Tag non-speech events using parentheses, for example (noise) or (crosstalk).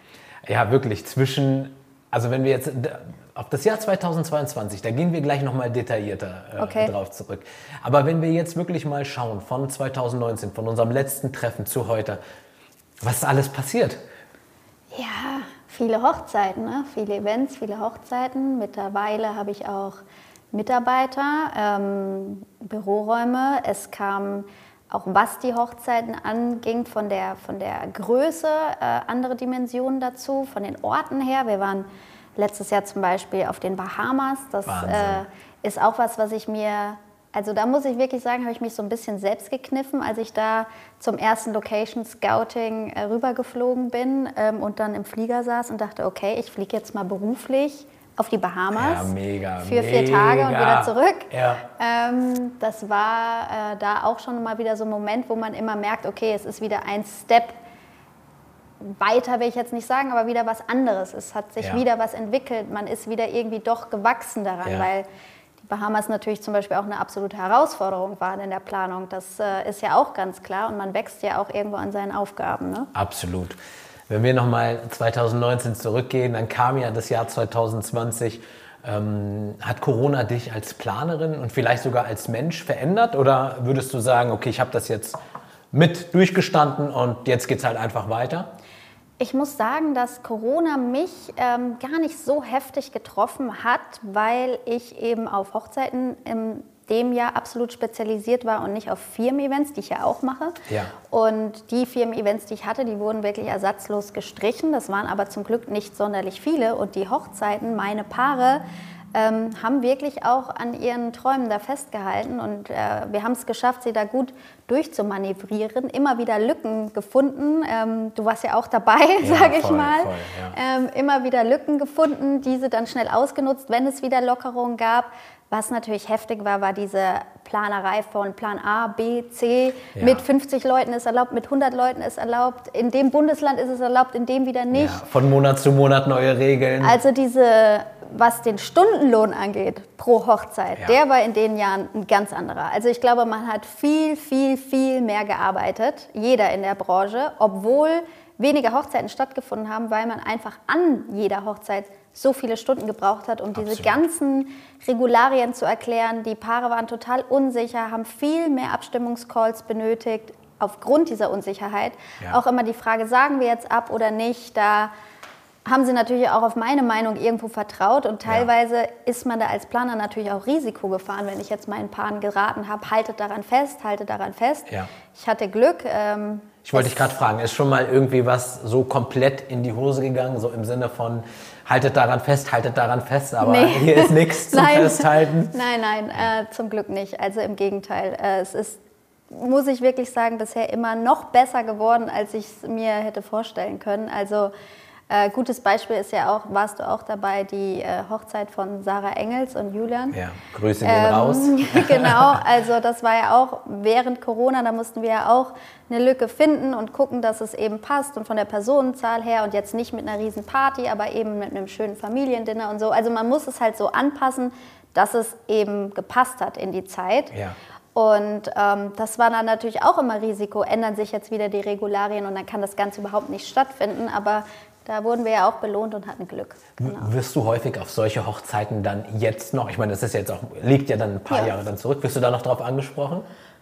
Ja, wirklich. Zwischen, also wenn wir jetzt auf das Jahr 2022, da gehen wir gleich nochmal detaillierter äh, Okay. drauf zurück. Aber wenn wir jetzt wirklich mal schauen, von 2019, von unserem letzten Treffen zu heute, was ist alles passiert? Ja, viele Hochzeiten, ne? viele Events, viele Hochzeiten. Mittlerweile habe ich auch Mitarbeiter, ähm, Büroräume. Es kam auch was die Hochzeiten anging, von der, von der Größe äh, andere Dimensionen dazu, von den Orten her. Wir waren letztes Jahr zum Beispiel auf den Bahamas. Das äh, ist auch was, was ich mir, also da muss ich wirklich sagen, habe ich mich so ein bisschen selbst gekniffen, als ich da zum ersten Location Scouting äh, rübergeflogen bin ähm, und dann im Flieger saß und dachte, okay, ich fliege jetzt mal beruflich auf die Bahamas Ja, mega, für vier Tage und wieder zurück. Ja. Ähm, das war äh, da auch schon mal wieder so ein Moment, wo man immer merkt, okay, es ist wieder ein Step weiter, will ich jetzt nicht sagen, aber wieder was anderes. Es hat sich Ja. wieder was entwickelt. Man ist wieder irgendwie doch gewachsen daran, weil Bahamas natürlich zum Beispiel auch eine absolute Herausforderung waren in der Planung. Das äh, ist ja auch ganz klar und man wächst ja auch irgendwo an seinen Aufgaben. Ne? Absolut. Wenn wir nochmal 2019 zurückgehen, dann kam ja das Jahr 2020. Ähm, hat Corona dich als Planerin und vielleicht sogar als Mensch verändert? Oder würdest du sagen, okay, ich habe das jetzt mit durchgestanden und jetzt geht es halt einfach weiter? Ich muss sagen, dass Corona mich ähm, gar nicht so heftig getroffen hat, weil ich eben auf Hochzeiten in dem Jahr absolut spezialisiert war und nicht auf Firmen-Events, die ich ja auch mache. Ja. Und die Firmen-Events, die ich hatte, die wurden wirklich ersatzlos gestrichen. Das waren aber zum Glück nicht sonderlich viele. Und die Hochzeiten, meine Paare, ähm, haben wirklich auch an ihren Träumen da festgehalten. Und äh, wir haben es geschafft, sie da gut durchzumanövrieren, immer wieder Lücken gefunden. Ähm, du warst ja auch dabei, (laughs) Ja, sage ich mal. voll, ja. ähm, immer wieder Lücken gefunden, diese dann schnell ausgenutzt, wenn es wieder Lockerungen gab. Was natürlich heftig war, war diese Planerei von Plan A, B, C. Ja. Mit 50 Leuten ist erlaubt, mit 100 Leuten ist erlaubt. In dem Bundesland ist es erlaubt, in dem wieder nicht. Ja, von Monat zu Monat neue Regeln. Also diese, was den Stundenlohn angeht pro Hochzeit, Ja. der war in den Jahren ein ganz anderer. Also ich glaube, man hat viel, viel, viel mehr gearbeitet, jeder in der Branche, obwohl weniger Hochzeiten stattgefunden haben, weil man einfach an jeder Hochzeit so viele Stunden gebraucht hat, um diese Absolut. ganzen Regularien zu erklären. Die Paare waren total unsicher, haben viel mehr Abstimmungscalls benötigt aufgrund dieser Unsicherheit. Ja. Auch immer die Frage, sagen wir jetzt ab oder nicht, da haben sie natürlich auch auf meine Meinung irgendwo vertraut und teilweise ja. ist man da als Planer natürlich auch Risiko gefahren, wenn ich jetzt meinen Paaren geraten habe, haltet daran fest, haltet daran fest. Ja. Ich hatte Glück. Ähm, ich wollte dich gerade fragen, ist schon mal irgendwie was so komplett in die Hose gegangen, so im Sinne von haltet daran fest, haltet daran fest, aber nee. hier ist nichts (laughs) zum Festhalten? Nein, nein, äh, zum Glück nicht. Also im Gegenteil, äh, es ist muss ich wirklich sagen, bisher immer noch besser geworden, als ich es mir hätte vorstellen können. Also äh, gutes Beispiel ist ja auch, warst du auch dabei, die äh, Hochzeit von Sarah Engels und Julian. Ja, Grüße gehen ähm, raus. (laughs) genau, also das war ja auch während Corona, da mussten wir ja auch eine Lücke finden und gucken, dass es eben passt und von der Personenzahl her und jetzt nicht mit einer riesen Party, aber eben mit einem schönen Familiendinner und so. Also man muss es halt so anpassen, dass es eben gepasst hat in die Zeit. Ja. Und ähm, das war dann natürlich auch immer Risiko. Ändern sich jetzt wieder die Regularien und dann kann das Ganze überhaupt nicht stattfinden. Aber da wurden wir ja auch belohnt und hatten Glück. Genau. Wirst du häufig auf solche Hochzeiten dann jetzt noch, ich meine, das ist jetzt auch, liegt ja dann ein paar ja. Jahre dann zurück, wirst du da noch drauf angesprochen?